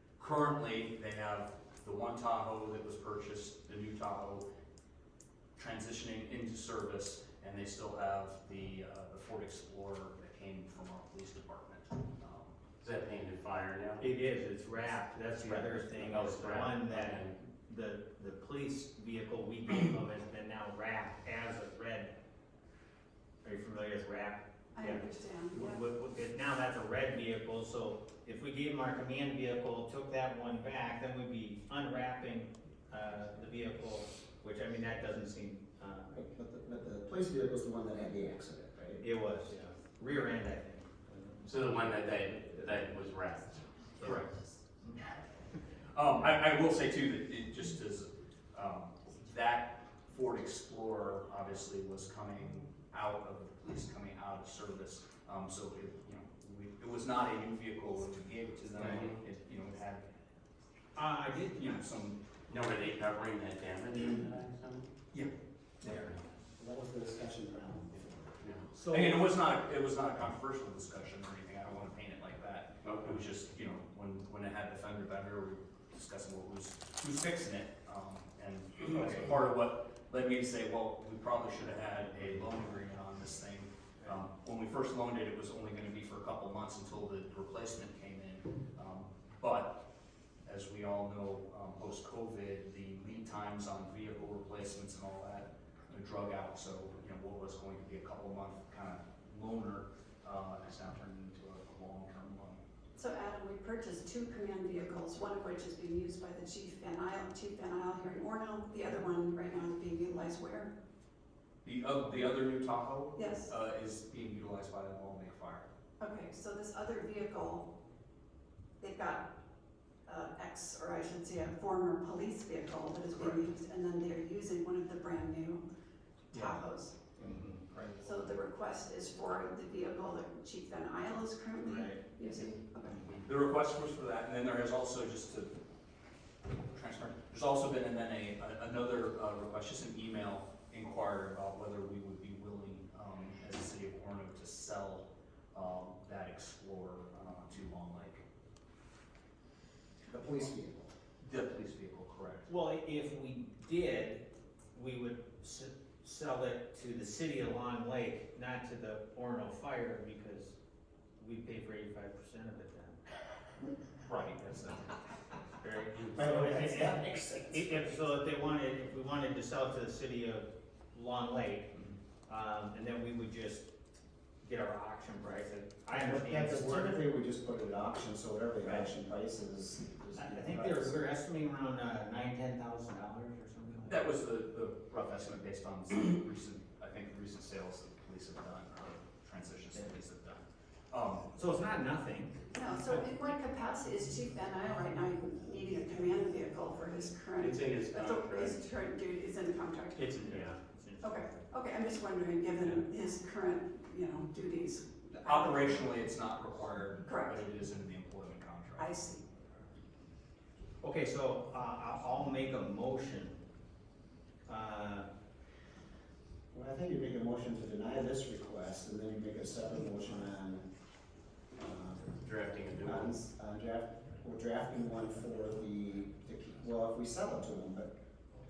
currently, they have the one Tahoe that was purchased, the new Tahoe, transitioning into service, and they still have the, uh, the Ford Explorer that came from our police department. Um, Is that painted fire now? It is, it's wrapped, that's the other Wrapped. thing, Oh, is it's the wrapped. one that, the, the police vehicle we gave them has been now wrapped as a red. Are you familiar with wrap? I Yeah. understand, W- yeah. w- w- it- Now that's a red vehicle, so if we gave them our command vehicle, took that one back, then we'd be unwrapping, uh, the vehicle, which, I mean, that doesn't seem, uh, But the, but the police vehicle's the one that had the accident, right? it was, yeah, rear end, I think. So the one that they, that was wrapped? Correct. Um, I, I will say too, that it just is, um, that Ford Explorer obviously was coming out of, the police coming out of service. Um, so it, you know, we, it was not a new vehicle when we gave it to them, Right. it, you know, it had, Uh, I did, you know, some, Now, were they covering that damage in that accident? there. That was the discussion around. so. And it was not, it was not a controversial discussion or anything, I don't wanna paint it like that. Okay. It was just, you know, when, when it had the fender bender, we were discussing what was, who's fixing it. Um, and that's Okay. part of what led me to say, well, we probably should have had a loan agreement on this thing. Um, when we first loaned it, it was only gonna be for a couple months until the replacement came in. Um, but as we all know, um, post-COVID, the lead times on vehicle replacements and all that uh, drug out. So, you know, what was going to be a couple month kind of loaner, uh, has now turned into a a long-term loan. So Adam, we purchased two command vehicles, one of which is being used by the chief Van Isle, Chief Van Isle here in Orno. The other one right now is being utilized where? The, uh, the other new Tahoe, Yes, uh, is being utilized by the Walnut Fire. okay, so this other vehicle, they've got, uh, ex, or I should say a former police vehicle that is being used, and then they're using one of the brand new Yeah. Tahoes. Mhm, Right, So the request is for the vehicle that Chief Van Isle is currently right. using? Okay. The request was for that, and then there has also, just to transfer, there's also been, and then a, a- another, uh, request, just an email inquiry about whether we would be willing, um, as a city of Orno to sell, um, that Explorer, uh, to Long Lake. The police vehicle. The police vehicle, correct. Well, i- if we did, we would s- sell it to the city of Long Lake, not to the Orno Fire, because we pay for eighty-five percent of it then. Right, that's not. Very. So if- makes sense. If, if- so if they wanted, if we wanted to sell it to the city of Long Lake, Mm-hmm. um, and then we would just get our auction price, and I understand. That's it's worded- typically, we just put it at auction, so whatever the Right. auction price is. is I, I the think price. they're, we're estimating around, uh, nine, ten thousand dollars or something like That that. was the, the rough estimate based on some recent, I think, recent sales that the police have done, or transitions the police have done. Um, So it's not nothing. No, so in what capacity is Chief Van Isle right now needing a command vehicle for his It's current? in his but the- contract. His current duty is in the contract? It's in, yeah. Okay, okay, I'm just wondering, given his current, you know, duties. Operationally, it's not required, but Correct. it is in the employment contract. I see. Okay, so, uh, I- I'll make a motion. Uh, Well, I think you make a motion to deny this request, and then you make a separate motion on, uh, Drafting a new on, one. s- on draft, we're drafting one for the, the, key- well, if we sell it to them, but